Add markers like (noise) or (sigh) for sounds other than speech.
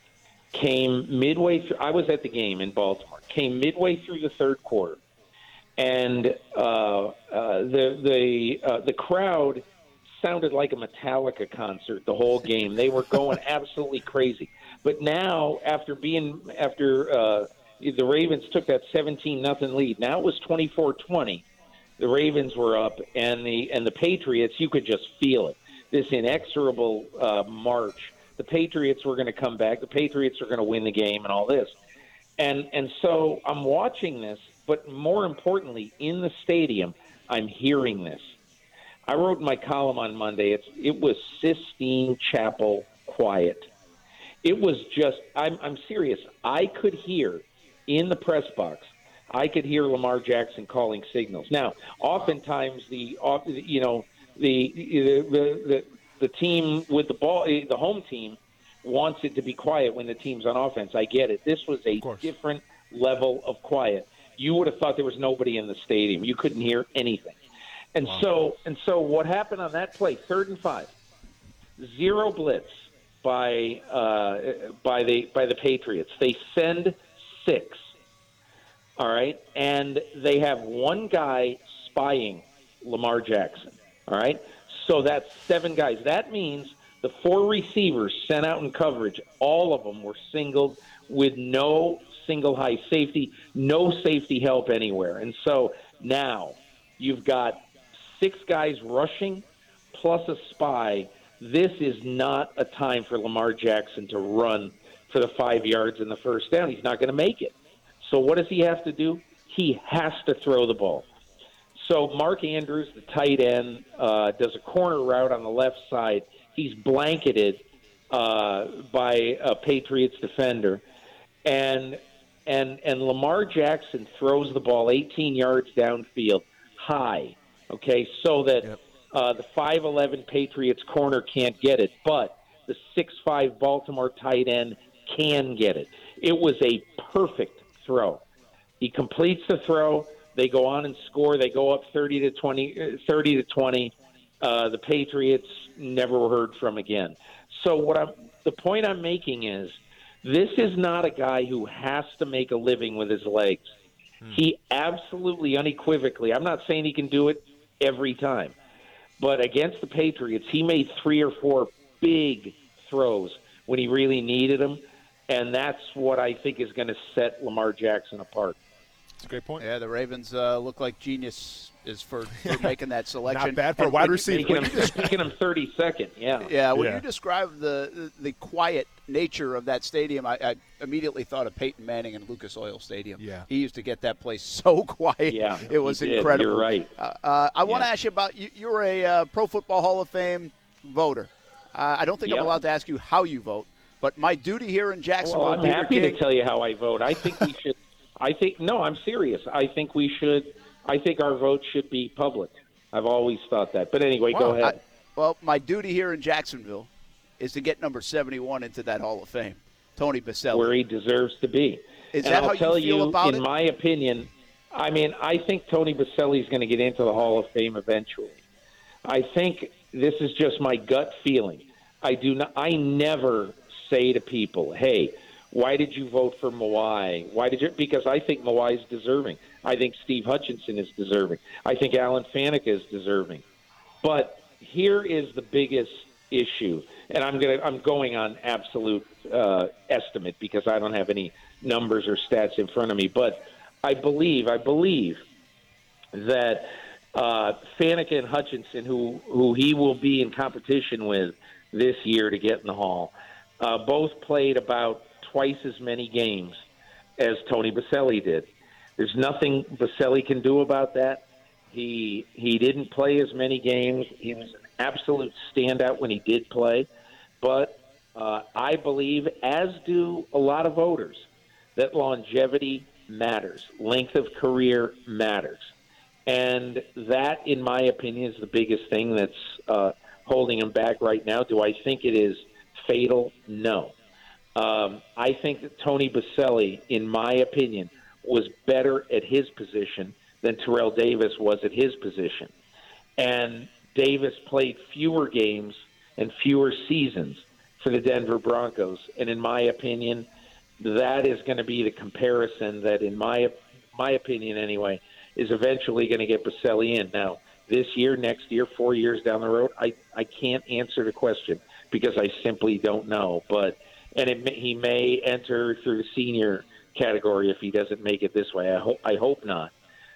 came midway through. I was at the game in Baltimore. Came midway through the third quarter, and uh, uh, the the uh, the crowd sounded like a Metallica concert the whole game. They were going (laughs) absolutely crazy. But now, after being after uh, the Ravens took that seventeen nothing lead, now it was 24-20. The Ravens were up, and the and the Patriots, you could just feel it. This inexorable uh, march the Patriots were going to come back. The Patriots are going to win the game and all this. And and so I'm watching this, but more importantly, in the stadium, I'm hearing this. I wrote my column on Monday. It's it was Sistine Chapel quiet. It was just I'm I'm serious. I could hear in the press box. I could hear Lamar Jackson calling signals. Now, oftentimes the you know the the the, the the team with the ball, the home team, wants it to be quiet when the team's on offense. I get it. This was a different level of quiet. You would have thought there was nobody in the stadium. You couldn't hear anything. And wow. so and so what happened on that play, third and five, zero blitz by uh, by the by the Patriots. They send six. All right, and they have one guy spying Lamar Jackson. All right, so that's seven guys. That means the four receivers sent out in coverage, all of them were singled with no single high safety, no safety help anywhere. And so now you've got six guys rushing plus a spy. This is not a time for Lamar Jackson to run for the five yards in the first down. He's not going to make it. So what does he have to do? He has to throw the ball. So Mark Andrews, the tight end, uh, does a corner route on the left side. He's blanketed uh, by a Patriots defender, and and and Lamar Jackson throws the ball 18 yards downfield, high. Okay, so that yep. uh, the 5'11 Patriots corner can't get it, but the 6'5 Baltimore tight end can get it. It was a perfect throw. He completes the throw they go on and score. They go up 30 to 20. Uh, 30 to 20. Uh, the Patriots never heard from again. So what I'm the point I'm making is this is not a guy who has to make a living with his legs. Hmm. He absolutely unequivocally. I'm not saying he can do it every time, but against the Patriots, he made three or four big throws when he really needed them, and that's what I think is going to set Lamar Jackson apart. That's a great point. Yeah, the Ravens uh, look like genius is for, (laughs) for making that selection. Not bad for a wide receiver. Making him, making him 32nd, yeah. Yeah, when Yeah. you describe the the quiet nature of that stadium, I, I immediately thought of Peyton Manning and Lucas Oil Stadium. Yeah. he used to get that place (laughs) so quiet. Yeah, it was incredible. You're right. Uh, uh, I want to ask you about you. You're a uh, Pro Football Hall of Fame voter. Uh, I don't think Yeah. I'm allowed to ask you how you vote, but my duty here in Jacksonville. Well, I'm Peter happy King- to tell you how I vote. I think we should. I think no, I'm serious. I think we should. I think our vote should be public. I've always thought that. But anyway, go ahead. I- well, my duty here in Jacksonville is to get number 71 into that Hall of Fame, Tony Boselli. where he deserves to be. Is and that I'll how you tell feel about in it? my opinion, I mean, I think Tony Boselli is going to get into the Hall of Fame eventually. I think this is just my gut feeling. I do not. I never say to people, "Hey, why did you vote for Mawae? Why did you?" Because I think Mawae is deserving. I think Steve Hutchinson is deserving. I think Alan Faneca is deserving. But here is the biggest issue, and I'm gonna I'm going on absolute uh, estimate because I don't have any numbers or stats in front of me. But I believe I believe that uh, Faneca and Hutchinson, who who he will be in competition with this year to get in the Hall, uh, both played about twice as many games as Tony Boselli did. There's nothing Boselli can do about that. He he didn't play as many games. He was an absolute standout when he did play, but uh, I believe, as do a lot of voters, that longevity matters. Length of career matters. And that, in my opinion, is the biggest thing that's uh, holding him back right now. Do I think it is fatal? No. Um, I think that Tony Boselli, in my opinion, was better at his position than Terrell Davis was at his position. And Davis played fewer games and fewer seasons for the Denver Broncos. And in my opinion, that is going to be the comparison that, in my my opinion anyway, is eventually going to get Boselli in. Now, this year, next year, four years down the road, I, I can't answer the question because I simply don't know. But and it, he may enter through the senior category if he doesn't make it this way. I hope I hope not.